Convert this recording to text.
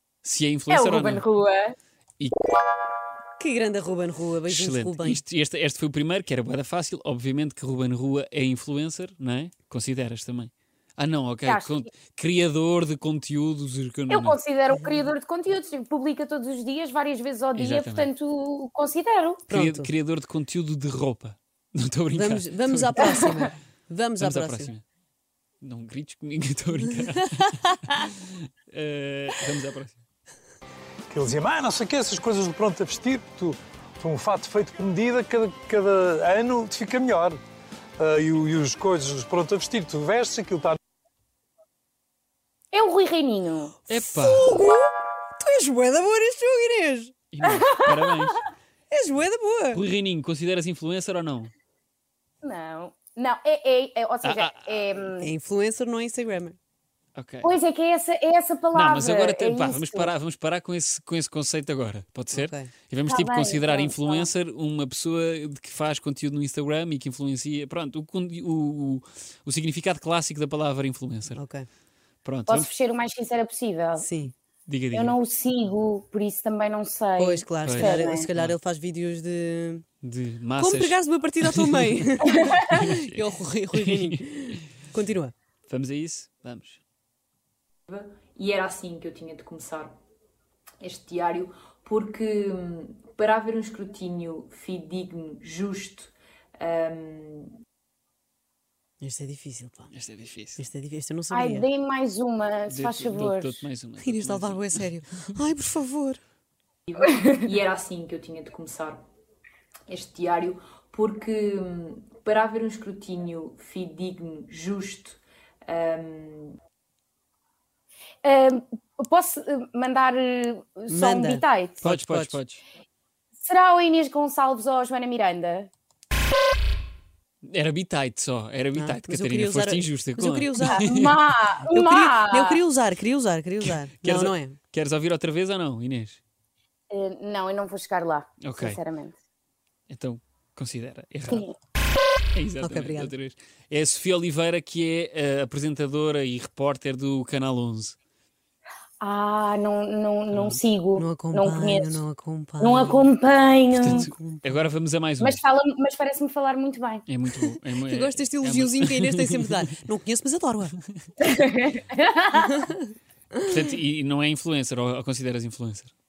Se é É influencer o ou Ruben não. Rua. E- Que grande Ruben Rua. Beijinhos, Excelente. Ruben. Isto, este, este foi o primeiro, que era boeda fácil. Obviamente que Ruben Rua é influencer, não é? Consideras também. Ah, não, ok. Acho Con- Criador de conteúdos. e que- não, Eu não. considero um criador de conteúdos, sim, publica todos os dias, várias vezes ao dia, Exatamente. portanto considero. Cria- Pronto. Criador de conteúdo de roupa. Não estou a brincar. Vamos, Estou a vamos à brincar. próxima. Vamos, Vamos à, à próxima. próxima. Não grites comigo, estou a brincar. Eh, vamos à próxima. que ele dizia ah, não sei o que, essas coisas do pronto a vestir, tu, tu um fato feito por medida, cada, cada ano te fica melhor. Ah, e, o- e os coisas dos pronto a vestir, tu vestes, aquilo tá está É o Rui Reininho. Epá! Hugo, tu és bué da boa neste jogo, Inês. Inês, parabéns. És bué da boa. Rui Reininho, consideras influencer ou não? Não, não, é, é- é- ou seja, Ah, ah, ah. é. É influencer, não é Instagrammer. Ok. Pois é que é essa, é essa palavra. Não, mas agora tem- é pá, isso. vamos parar, vamos parar com, esse, com esse conceito agora, pode ser? Ok. E vamos Tá tipo bem, considerar pronto, tá influencer uma pessoa de que faz conteúdo no Instagram e que influencia. Pronto, o, con- o, o- o significado clássico da palavra influencer. Ok. Pronto, Posso vamos, ser o mais sincera possível. Sim. diga, diga. Eu não o sigo, por isso também não sei. Pois, claro. Se Pois. Ah, calhar, Não é? se calhar ele faz vídeos de. De Como massas. pegaste uma partida à tua mãe? e ao Rui Rui Reininho. Continua. Vamos a isso? Vamos. E era assim que eu tinha de começar este diário, porque hum, para haver um escrutínio fidedigno, justo, hum, Este é difícil, pá. Esta é difícil. Este é difícil. Este eu não Ai, sabia. dê mais uma, se Dou- faz dou- favor. dou-te mais uma. dou-te Inês de mais um. uma. Alvaro é sério. Ai, por favor. e era assim que eu tinha de começar este diário, porque hum, para haver um escrutínio fidedigno, justo, hum, Ahm, posso eh, mandar eh, só Manda. um bitite? Podes, podes, Podes, podes. Será o Inês Gonçalves ou a Joana Miranda? Era bitite só, era Não, bitite. Ah, mas eu tá, Catarina, queria usar. foste injusta. Mas eu com- queria usar. Má, Eu má. queria, eu queria usar, queria usar, queria usar. Queres Não, a- não é. Queres ouvir outra vez ou não, Inês? Eh, não, eu não vou chegar lá, Ok. sinceramente. Então, considera. Errado. Sim. É exatamente. Ok, obrigada. outra vez. É a Sofia Oliveira, que é eh, apresentadora e repórter do Canal 11. Ah, não, não, não sigo, Não não, acompanho, conheço, não, não acompanho. acompanho. Portanto, agora vamos a mais um. Mas, fala, mas parece-me falar muito bem. É muito bom. É, mu- Eu é- gosto deste é uma- elogiozinho que a Inês tem sempre de dar. Não conheço, mas adoro-a. Portanto, e e não é influencer, ou, ou consideras influencer?